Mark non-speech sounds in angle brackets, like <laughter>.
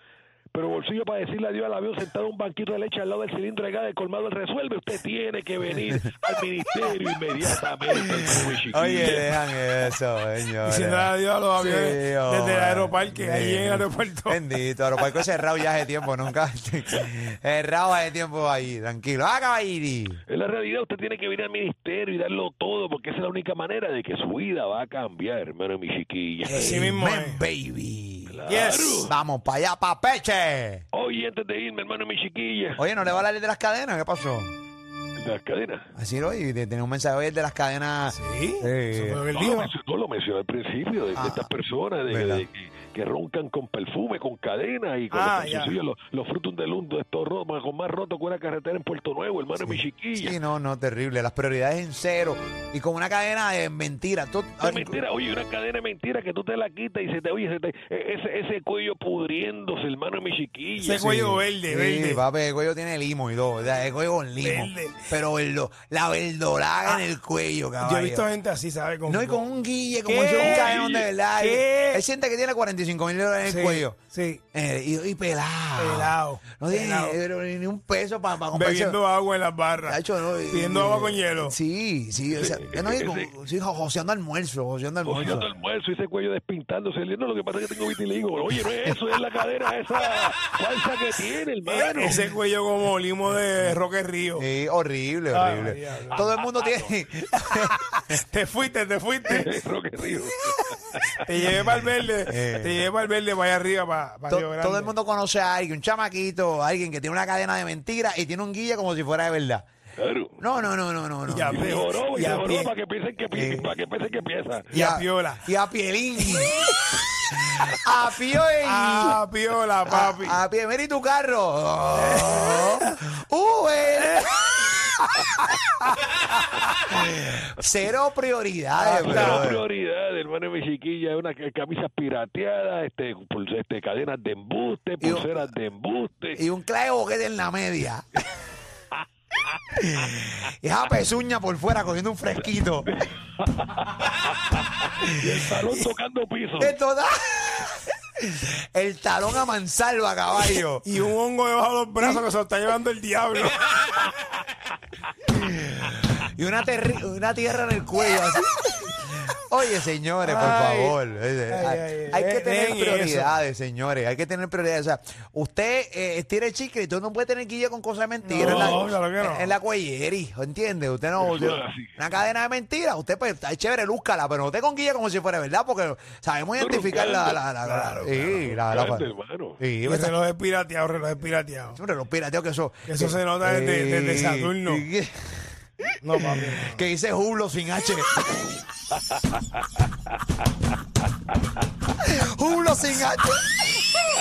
Pero bolsillo para decirle adiós al avión sentado en un banquito de leche al lado del cilindro de gas del colmado el resuelve. Usted tiene que venir al ministerio inmediatamente, hermano, mi chiquilla. Oye, dejan eso, señor. Diciendo adiós a los aviones desde el aeroparque, ahí en el aeropuerto. Bendito, aeroparque cerrado ya hace tiempo, nunca. <laughs> cerrado hace tiempo ahí, tranquilo. ¡Ah, caballito! En la realidad usted tiene que venir al ministerio y darlo todo porque esa es la única manera de que su vida va a cambiar, hermano, mi chiquilla. Eh, Así mismo Amen, es. baby. Yes. Vamos para allá, pa' peche. Oye, antes de irme, hermano, mi chiquilla. Oye, ¿no le va a la ley de las cadenas? ¿Qué pasó? Las cadenas. Así lo oí, te- tenía un mensaje hoy de las cadenas. Sí, Eh, eso fue lo que él No, dijo. lo mencioné- no, lo mencioné al principio, de, de Ah, estas personas de, ¿verdad? de- que, que roncan con perfume, con cadena y con Ah, los, ya. calzoncillos, los, los frutos del mundo, estos ro- más- con más roto que una carretera en Puerto Nuevo, hermano, mi chiquilla. Sí, no, no, terrible. Las prioridades en cero. Y con una cadena de mentira. Tú- Es mentira, oye, una cadena de mentira que tú te la quitas y se te, oye, se te- e- ese, ese cuello pudriéndose, hermano, mi chiquilla. Ese Este cuello verde, Sí, verde. papi, el cuello tiene limo y todo. o sea, el cuello con limo. Verde. Ah, Pero verdo- la verdolaga en el cuello, caballo. Yo he visto gente así, ¿sabes? Con, No, y con un guille, como ¿Qué? si fuera un cadenón de verdad. ¿Qué? Él siente que tiene 45 mil dólares en Sí, el cuello. Sí. Eh, y, y pelado. Pelado, No tiene pelado. pero ni- ni un peso para comprarse. Bebiendo agua en las barras. Tacho, no, y- pidiendo y- agua con hielo. Sí, sí. O sea, Ese- no, y ese- con- sí, jo- joseando almuerzo, joseando almuerzo. Cogiendo almuerzo y ese cuello despintándose. No, lo que pasa es que tengo vitiligo. Oye, no es eso, es la cadena esa falsa que tiene, <laughs> hermano. Ese cuello como limo <laughs> de Roque Río. Sí, horrible, Ay, horrible. diablo. Todo el mundo tiene. <laughs> Te fuiste, te <laughs> <laughs> fuiste. Creo que sí. te llevé para el verde. Eh. Te llevé para el verde para allá arriba, para, para To- Río Grande. todo el mundo conoce a alguien, un chamaquito, alguien que tiene una cadena de mentiras y tiene un guille como si fuera de verdad. Claro. No, no, no, no, no. no. Y a, Y se joró, y y se a joró pie- para que piensen que, pi- Eh. para que, piensen que piensa. Y y a piola. Y a pielín. a piolín. Ah, piola, papi. A, a pie, mira y tu carro. Oh. <laughs> Uber. <laughs> Cero prioridades, Esa es la bro. prioridad, hermano de mi chiquilla, una ca- camisa pirateada, este, pul- este, cadenas de embuste, Y un- pulseras de embuste. Y un clave boquete en la media. <laughs> Y esa pezuña por fuera cogiendo un fresquito. el salón tocando <laughs> piso. De toda- El talón a mansalva, caballo. Y un hongo debajo de los brazos que se lo está llevando el diablo. Y una, terri- una tierra en el cuello. así. Oye, señores, por Ay. favor. hay, ay, hay que ay. tener Dejen eso. prioridades, señores. Hay que tener prioridades. O sea, usted eh, tira el chicle y tú no puede tener guille con cosas de mentira. No, en la, claro que no. en la cuellera, hijo, ¿entiende? Usted no. Eso es usted- así. una cadena de mentiras. Usted, pues, está chévere, lúzcala, pero no te con guille como si fuera verdad, porque sabemos Pero identificar la. la, buscando. la, la- sí, la- la- buscando, hermano. Sí, Y pues, los es pirateado, reloj es pirateado. Hombre, los pirateos que eso. Que eso se nota desde- desde Saturno. Que, No, papi. no. que dice Jublo sin <laughs> H. Jublo sin H.